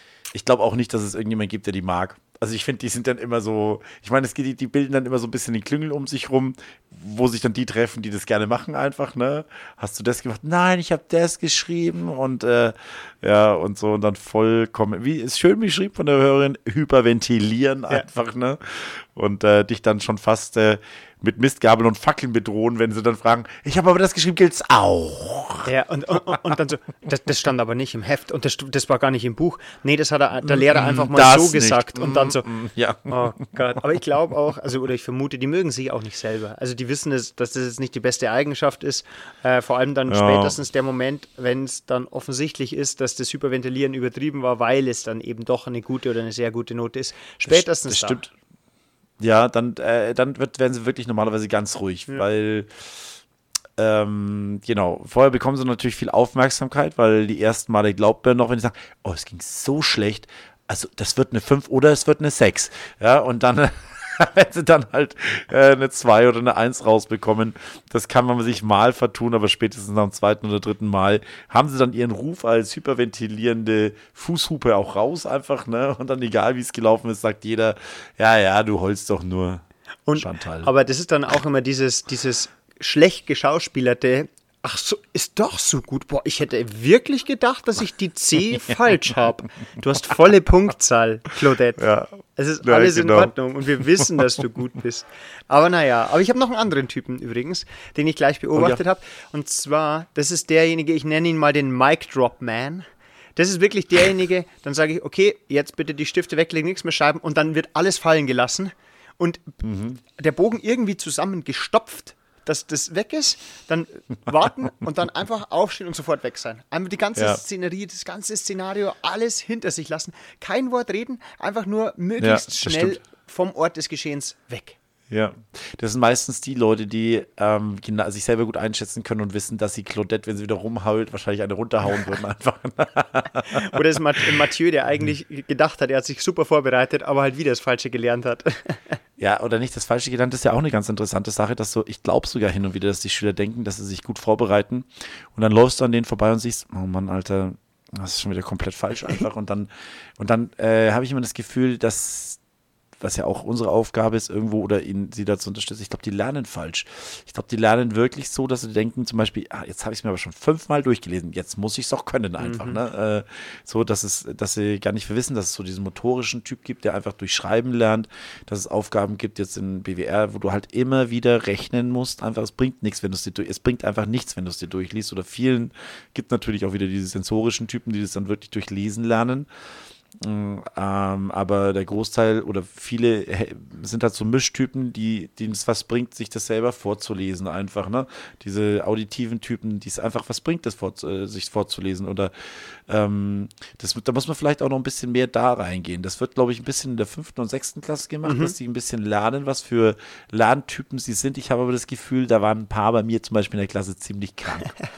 Ich glaube auch nicht, dass es irgendjemand gibt, der die mag. Also ich finde, die sind dann immer so, ich meine, es geht, die, die bilden dann immer so ein bisschen den Klüngel um sich rum, wo sich dann die treffen, die das gerne machen einfach, ne? Hast du das gemacht? Nein, ich habe das geschrieben und äh, ja, und so und dann vollkommen, wie ist schön beschrieben von der Hörerin, hyperventilieren ja. einfach, ne? Und äh, dich dann schon fast äh, mit Mistgabeln und Fackeln bedrohen, wenn sie dann fragen, ich habe aber das geschrieben, gilt's auch. Ja, und, und, und dann so, das, das stand aber nicht im Heft und das, das war gar nicht im Buch. Nee, das hat er, der Lehrer einfach mal Das so nicht. gesagt und dann so, Ja. oh Gott. Aber ich glaube auch, also oder ich vermute, die mögen sich auch nicht selber. Also die wissen, es, dass das jetzt nicht die beste Eigenschaft ist. Äh, vor allem dann Ja. spätestens der Moment, wenn es dann offensichtlich ist, dass das Hyperventilieren übertrieben war, weil es dann eben doch eine gute oder eine sehr gute Note ist. Spätestens das da. stimmt. Ja, dann, äh, dann wird, werden sie wirklich normalerweise ganz ruhig, weil ähm, genau, vorher bekommen sie natürlich viel Aufmerksamkeit, weil die ersten Male glaubt man noch, wenn die sagen, oh, es ging so schlecht, also das wird eine 5 oder es wird eine 6. Ja, und dann, wenn sie dann halt äh, eine 2 oder eine 1 rausbekommen, das kann man sich mal vertun, aber spätestens dem zweiten oder dritten Mal haben sie dann ihren Ruf als hyperventilierende Fußhupe auch raus einfach, ne? Und dann egal wie es gelaufen ist, sagt jeder, ja, ja, du holst doch nur Und, Chantal. aber das ist dann auch immer dieses, dieses schlecht geschauspielerte. Ach so, ist doch so gut. Boah, ich hätte wirklich gedacht, dass ich die C falsch habe. Du hast volle Punktzahl, Claudette. Ja. Es ist Ja, alles genau. in Ordnung und wir wissen, dass du gut bist. Aber naja, aber ich habe noch einen anderen Typen übrigens, den ich gleich beobachtet habe. Und zwar, das ist derjenige, ich nenne ihn mal den Mic Drop Man. Das ist wirklich derjenige, dann sage ich, okay, jetzt bitte die Stifte weglegen, nichts mehr schreiben und dann wird alles fallen gelassen und der Bogen irgendwie zusammengestopft, dass das weg ist, dann warten und dann einfach aufstehen und sofort weg sein. Einmal die ganze Ja. Szenerie, das ganze Szenario, alles hinter sich lassen. Kein Wort reden, einfach nur Ja, möglichst das schnell stimmt. vom Ort des Geschehens weg. Ja, das sind meistens die Leute, die ähm, sich selber gut einschätzen können und wissen, dass sie Claudette, wenn sie wieder rumhault, wahrscheinlich eine runterhauen würden einfach. Oder ist Mat- Mathieu, der eigentlich gedacht hat, er hat sich super vorbereitet, aber halt wieder das Falsche gelernt hat. Ja, oder nicht das Falsche gelernt, ist ja auch eine ganz interessante Sache, dass so, ich glaube sogar hin und wieder, dass die Schüler denken, dass sie sich gut vorbereiten. Und dann läufst du an denen vorbei und siehst, oh Mann, Alter, das ist schon wieder komplett falsch einfach. Und dann, und dann äh, habe ich immer das Gefühl, dass was ja auch unsere Aufgabe ist, irgendwo oder ihnen sie dazu unterstützen. Ich glaube, die lernen falsch. Ich glaube, die lernen wirklich so, dass sie denken, zum Beispiel, ah, jetzt habe ich es mir aber schon fünfmal durchgelesen, jetzt muss ich es auch können einfach. Ne? Äh, so, dass es, dass sie gar nicht wissen, dass es so diesen motorischen Typ gibt, der einfach durch Schreiben lernt, dass es Aufgaben gibt jetzt in BWR, wo du halt immer wieder rechnen musst. Einfach, es bringt nichts, wenn du es dir es bringt einfach nichts, wenn du es dir durchliest. Oder vielen gibt natürlich auch wieder diese sensorischen Typen, die das dann wirklich durch Lesen lernen. Ähm, aber der Großteil oder viele hä- sind halt so Mischtypen, die, denen es was bringt, sich das selber vorzulesen einfach, ne? Diese auditiven Typen, die es einfach was bringt, das vor, äh, sich vorzulesen oder ähm, das, da muss man vielleicht auch noch ein bisschen mehr da reingehen. Das wird, glaube ich, ein bisschen in der fünften und sechsten Klasse gemacht, dass die ein bisschen lernen, was für Lerntypen sie sind. Ich habe aber das Gefühl, da waren ein paar bei mir zum Beispiel in der Klasse ziemlich krank,